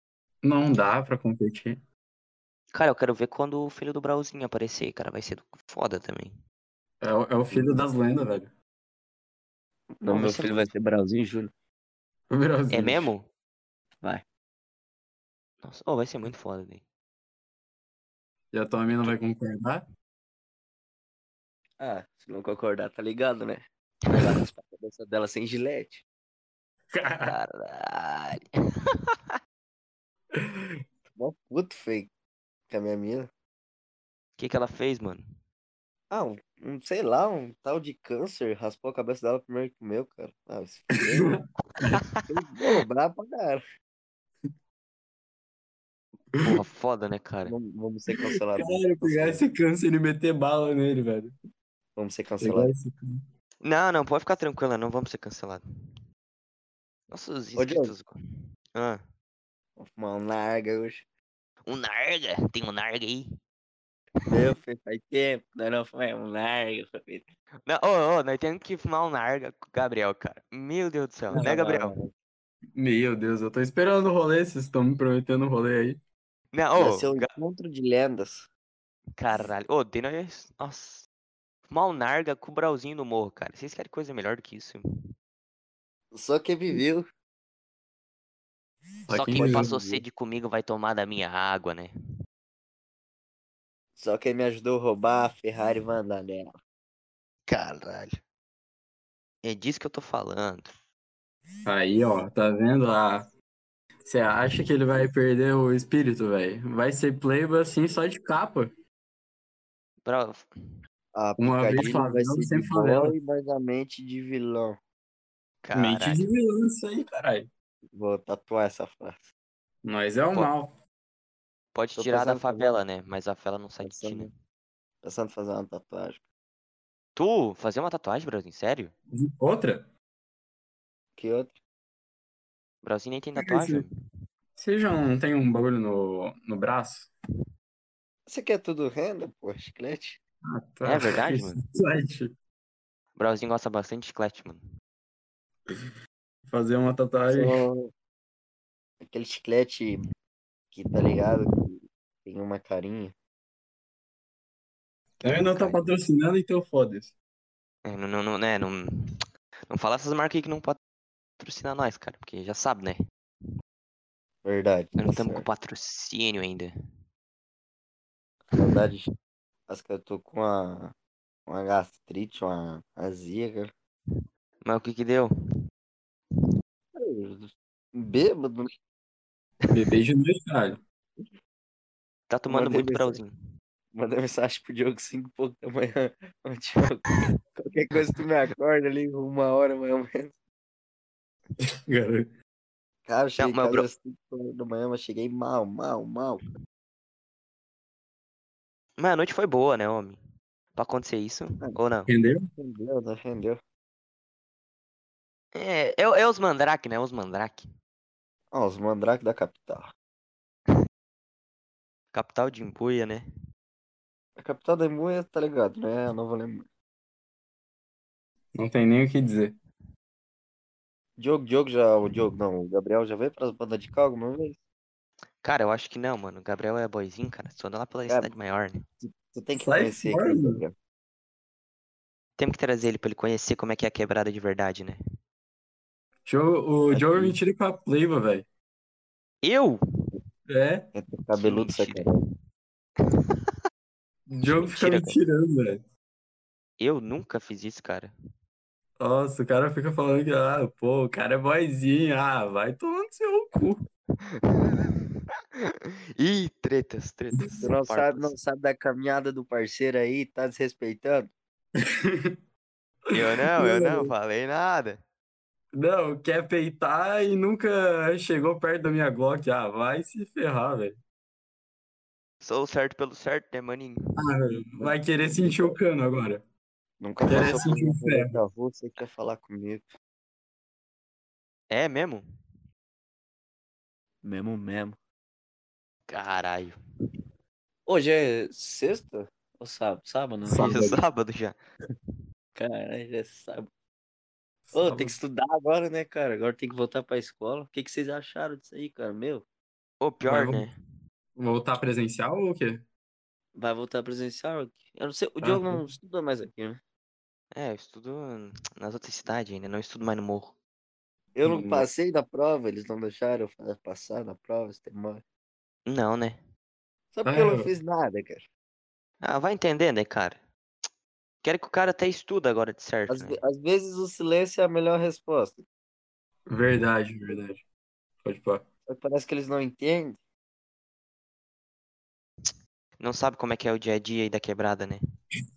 Não dá pra competir. Cara, eu quero ver quando o filho do Brauzinho aparecer, cara. Vai ser do- foda também. É, o- é o filho das lendas, velho. Não, Não, vai meu ser filho vai ser Brauzinho Júnior. O Brasil. É mesmo? Vai. Nossa, oh, vai ser muito foda, velho. E a tua mina vai concordar? Ah, se não concordar, tá ligado, né? Vai lá raspar a cabeça dela sem gilete. Caralho. Mó puto feio com a minha mina. O que, que ela fez, mano? Ah, um, um, sei lá, um tal de câncer raspou a cabeça dela primeiro que o meu, cara. Ah, esse Pô, brabo pra caralho. Porra, foda, né, cara? Vamos, vamos ser cancelados. Cara, pegar esse câncer e meter bala nele, velho. Vamos ser Pegar cancelados. esse câncer. Não, não, pode ficar tranquila, não vamos ser cancelados. Nossos Ô, Diogo. inscritos. Ah, Vou fumar um narga hoje. um Narga? Tem um Narga aí? Meu filho, faz tempo. Nós não fumamos um narga, família. Não, ô, ô, nós temos que fumar um Narga com o Gabriel, cara. Meu Deus do céu, né, Gabriel? Meu Deus, eu tô esperando o rolê, vocês estão me prometendo o rolê aí. Não, Vai ô, ser um Ga- encontro de lendas. caralho. Ô, tem nós. Nossa. Fumar um Narga com o Brauzinho no morro, cara. Vocês querem coisa melhor do que isso? Só quem viveu. Só Só quem quem viu, passou viu. sede comigo vai tomar da minha água, né? Só quem me ajudou a roubar a Ferrari Vandanela. Caralho. É disso que eu tô falando. Aí, ó, tá vendo? Você acha que ele vai perder o espírito, velho? Vai ser playboy assim só de capa. Bra- A Uma vez Picadilly favela, vai ser sem de bom favela. e mais a mente de vilão. Mente Caralho. de vilão isso aí, caralho. Vou tatuar essa frase. Nós é o Pô, mal. Pode Tô tirar da pensando também. favela, né? Mas a favela não sai de ti, né? Pensando, Tá pensando em fazer uma tatuagem. Tu fazer uma tatuagem, Brasil? Sério? Outra? Que outra? Brasil nem tem Cara, tatuagem. Você já não tem um bagulho no, no braço? Você quer tudo renda, pô? Chiclete? Ah, tá. É verdade, mano. Site. Brasil gosta bastante de chiclete, mano. Fazer uma tatuagem. Só Aquele chiclete que tá ligado? Que tem uma carinha. Eu não tá Cara, patrocinando, então foda-se. é, não, não, não, né? Não, não fala essas marcas aí que não patrocina nós, cara. Porque já sabe, né? Verdade. Nós não tá estamos com certo. patrocínio ainda. Saudade. Acho que eu tô com uma, uma gastrite, uma azia, cara. Mas o que que deu? Bêbado, né? Bebê de noite, caralho. Tá tomando mandei muito, mensagem. Brasil. Mandei mensagem pro Diogo 5 e pouco da manhã. Ô, Diogo, qualquer coisa tu me acorda ali, uma hora mais ou menos. Cara, Cara, eu cheguei em mas, casa bro- às 5 horas da manhã, mas cheguei mal, mal, mal. Mas a noite foi boa, né, homem? Pra acontecer isso, Ah. ou não? Entendeu? Ofendeu, não ofendeu. É, é, é os mandrake, né? Os mandrake. Ah, os mandrake da capital. Capital de Imbuia, né? A capital da Imuia, tá ligado, né? A Nova Alemanha. Não tem nem o que dizer. Diogo, Diogo já. O Diogo, não. O Gabriel já veio pras bandas de cal alguma vez? Cara, eu acho que não, mano. O Gabriel é boizinho, cara. Só anda lá É. pela Cara, cidade maior, né? Tu tem que Sai conhecer fora, aqui, tá mano. Gabriel. Temos que trazer ele pra ele conhecer como é que é a quebrada de verdade, né? Jogo, o Aqui. Joe me tira com a Pleiva, velho. Eu? É. Entre cabeludo Mentira. sacanagem. O Joe fica Mentira, me cara. tirando, velho. Eu nunca fiz isso, cara. Nossa, o cara fica falando que, ah, pô, o cara é boizinho. Ah, vai tomando seu cu. Ih, tretas, tretas. Tu não sabe, farpas. não sabe da caminhada do parceiro aí, tá desrespeitando? Eu não, eu não falei nada. Não, quer peitar e nunca chegou perto da minha Glock. Ah, vai se ferrar, velho. Sou o certo pelo certo, né, maninho? Vai querer sentir o cano agora. Nunca Quer passou por sentir o uma ferro. da rua, você quer falar comigo. É mesmo? Mesmo, mesmo. Caralho. Hoje é sexta? Ou sábado? Sábado, não? Sábado. Hoje é sábado já. Caralho, já é sábado. Ô, tem que estudar agora, né, cara? Agora tem que voltar pra escola. O que, que vocês acharam disso aí, cara? Meu, Ou pior, Vai, né? Voltar presencial ou o quê? vai voltar presencial aqui? Eu não sei, o Ah, Diogo tá. não estuda mais aqui, né? É, eu estudo hum, nas outras cidades ainda, não estudo mais no morro. Eu não Uhum. Hum. passei na prova, eles não deixaram eu fa- passar na prova, esse demônio. Não, né? Só porque eu Ah, não fiz nada, cara. Ah, vai entender, né, cara? Quero que o cara até estuda agora de certo, Às, né? ve- às vezes o silêncio é a melhor resposta. Verdade, verdade. Pode pôr. Só que Parece que eles não entendem. Não sabe como é que é o dia a dia aí da quebrada, né?